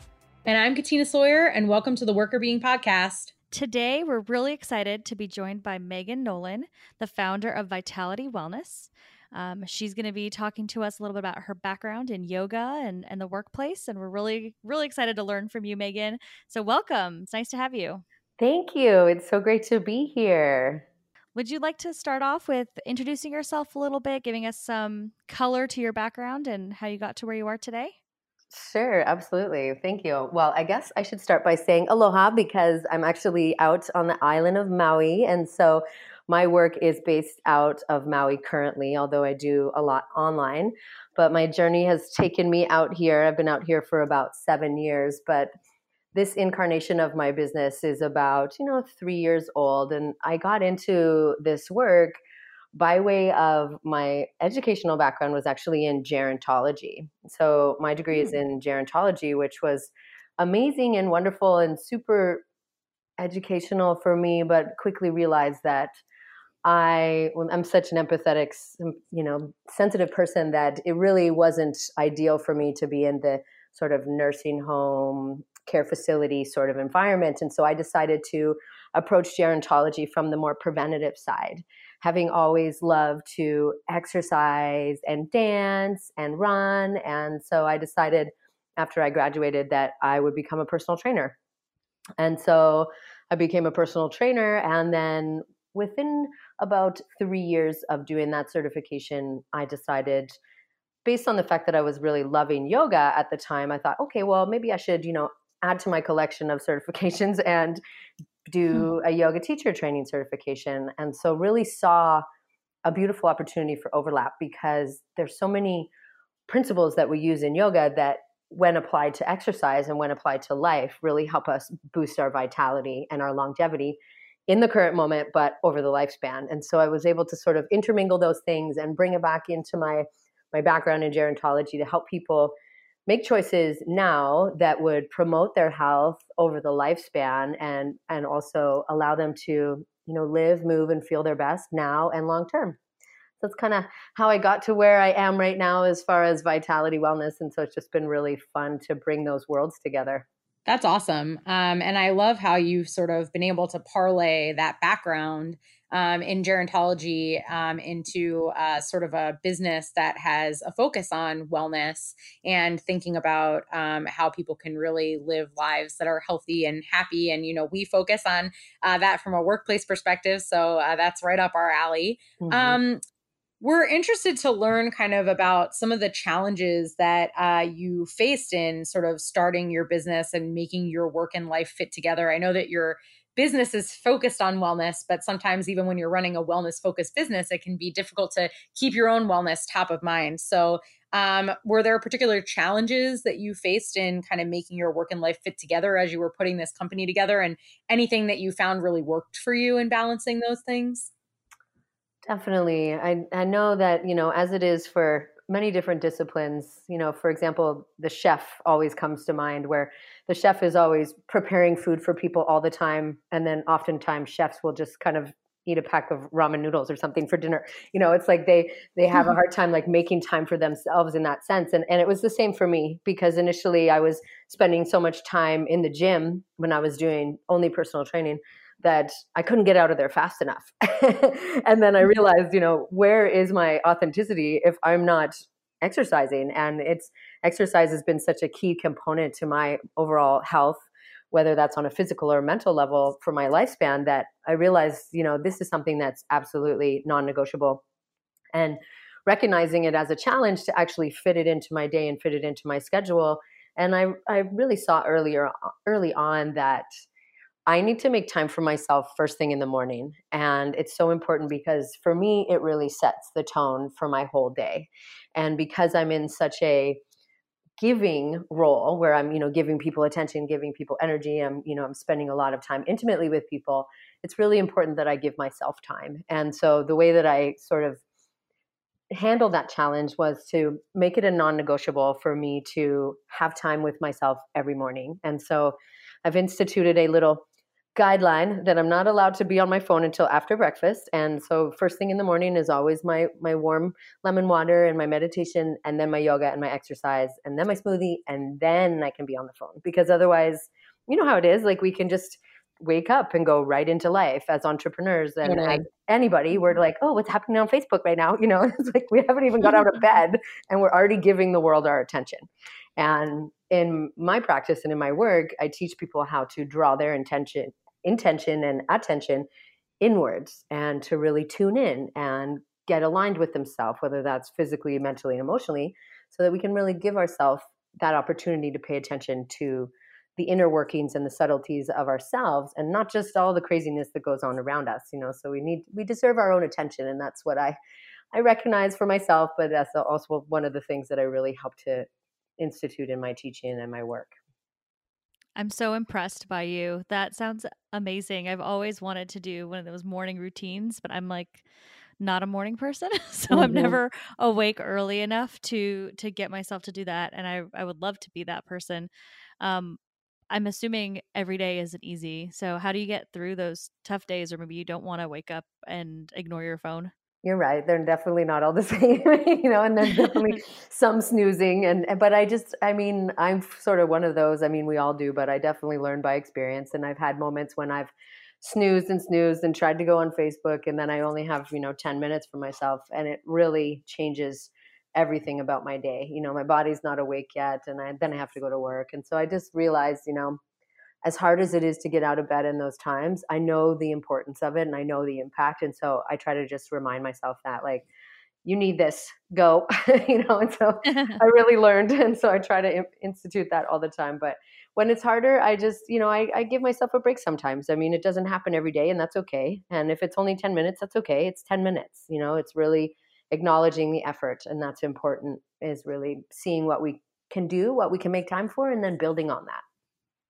And I'm Katina Sawyer, and welcome to the Workr Beeing Podcast. Today, we're really excited to be joined by Megan Nolan, the founder of Vitality Wellness. Um, she's going to be talking to us a little bit about her background in yoga and, and the workplace. And we're really, really excited to learn from you, Megan. So, welcome. It's nice to have you. Thank you. It's so great to be here. Would you like to start off with introducing yourself a little bit, giving us some color to your background and how you got to where you are today? Sure, absolutely. Thank you. Well, I guess I should start by saying aloha because I'm actually out on the island of Maui. And so my work is based out of Maui currently, although I do a lot online. But my journey has taken me out here. I've been out here for about seven years. But this incarnation of my business is about, you know, three years old. And I got into this work by way of my educational background was actually in gerontology. So my degree mm. is hmm. in gerontology, which was amazing and wonderful and super educational for me, but quickly realized that I I'm such an empathetic, you know, sensitive person that it really wasn't ideal for me to be in the sort of nursing home care facility sort of environment. And so I decided to approach gerontology from the more preventative side having always loved to exercise and dance and run. And so I decided after I graduated that I would become a personal trainer. And so I became a personal trainer. And then within about three years of doing that certification, I decided, based on the fact that I was really loving yoga at the time, I thought, okay, well, maybe I should, you know, add to my collection of certifications and. Hmm. do a yoga teacher training certification. And so really saw a beautiful opportunity for overlap because there's so many principles that we use in yoga that when applied to exercise and when applied to life really help us boost our vitality and our longevity in the current moment but over the lifespan and so i was able to sort of intermingle those things and bring it back into my my background in gerontology to help people make choices now that would promote their health over the lifespan and and also allow them to you know live move and feel their best now and long term. It's kind of how i got to where i am right now as far as vitality wellness and so it's just been really fun to bring those worlds together. That's awesome um, and i love how you've sort of been able to parlay that background um, in gerontology um, into uh, sort of a business that has a focus on wellness and thinking about um, how people can really live lives that are healthy and happy. And, you know, we focus on uh, that from a workplace perspective. So uh, that's right up our alley. Mm-hmm. Um, we're interested to learn kind of about some of the challenges that uh, you faced in sort of starting your business and making your work and life fit together. I know that you're business is focused on wellness, but sometimes even when you're running a wellness focused business, it can be difficult to keep your own wellness top of mind. So, um, were there particular challenges that you faced in kind of making your work and life fit together as you were putting this company together, and anything that you found really worked for you in balancing those things? Definitely. I, I know that, you know, as it is for many different disciplines. You know, for example, the chef always comes to mind where the chef is always preparing food for people all the time. And then oftentimes chefs will just kind of eat a pack of ramen noodles or something for dinner. You know, it's like they they have a hard time like making time for themselves in that sense. And and it was the same for me because initially I was spending so much time in the gym when I was doing only personal training that I couldn't get out of there fast enough. and then I mm-hmm. realized, you know, where is my authenticity if I'm not exercising? And it's exercise has been such a key component to my overall health, whether that's on a physical or mental level for my lifespan, that I realized, you know, this is something that's absolutely non negotiable. And recognizing it as a challenge to actually fit it into my day and fit it into my schedule. And I, I really saw earlier early on that I need to make time for myself first thing in the morning. And it's so important because for me, it really sets the tone for my whole day. And because I'm in such a giving role where I'm, you know, giving people attention, giving people energy, I'm, you know, I'm spending a lot of time intimately with people, it's really important that I give myself time. And so the way that I sort of handle that challenge was to make it a non-negotiable for me to have time with myself every morning. And so I've instituted a little guideline that I'm not allowed to be on my phone until after breakfast. And so first thing in the morning is always my my warm lemon water and my meditation and then my yoga and my exercise and then my smoothie and then I can be on the phone. Because otherwise you know how it is like we can just wake up and go right into life as entrepreneurs and as anybody. We're like oh what's happening on facebook right now? You know it's like we haven't even got out of bed and we're already giving the world our attention. And in my practice and in my work i teach people how to draw their intention intention and attention inwards and to really tune in and get aligned with themselves whether that's physically mentally and emotionally so that we can really give ourselves that opportunity to pay attention to the inner workings and the subtleties of ourselves and not just all the craziness that goes on around us you know? So we need we deserve our own attention and that's what i i recognize for myself but that's also one of the things that i really help to institute in my teaching and my work i'm so impressed by you that sounds amazing i've always wanted to do one of those morning routines but i'm like not a morning person so mm-hmm. i'm never awake early enough to to get myself to do that and i i would love to be that person um I'm assuming every day isn't easy. So, how do you get through those tough days, or maybe you don't want to wake up and ignore your phone? You're right. They're definitely not all the same, you know, and there's definitely some snoozing. And, but I just, I mean, I'm sort of one of those. I mean, we all do, but I definitely learn by experience. And I've had moments when I've snoozed and snoozed and tried to go on Facebook, and then I only have, you know, 10 minutes for myself. And it really changes everything about my day. You know, my body's not awake yet, and I, then I have to go to work. And so I just realized, you know, as hard as it is to get out of bed in those times, I know the importance of it and I know the impact. And so I try to just remind myself that, like, you need this, go, you know. And so I really learned. And so I try to institute that all the time. But when it's harder, I just, you know, I, I give myself a break sometimes. I mean, it doesn't happen every day, and that's okay. And if it's only 10 minutes, that's okay. It's 10 minutes, you know, it's really acknowledging the effort and that's important is really seeing what we can do what we can make time for and then building on that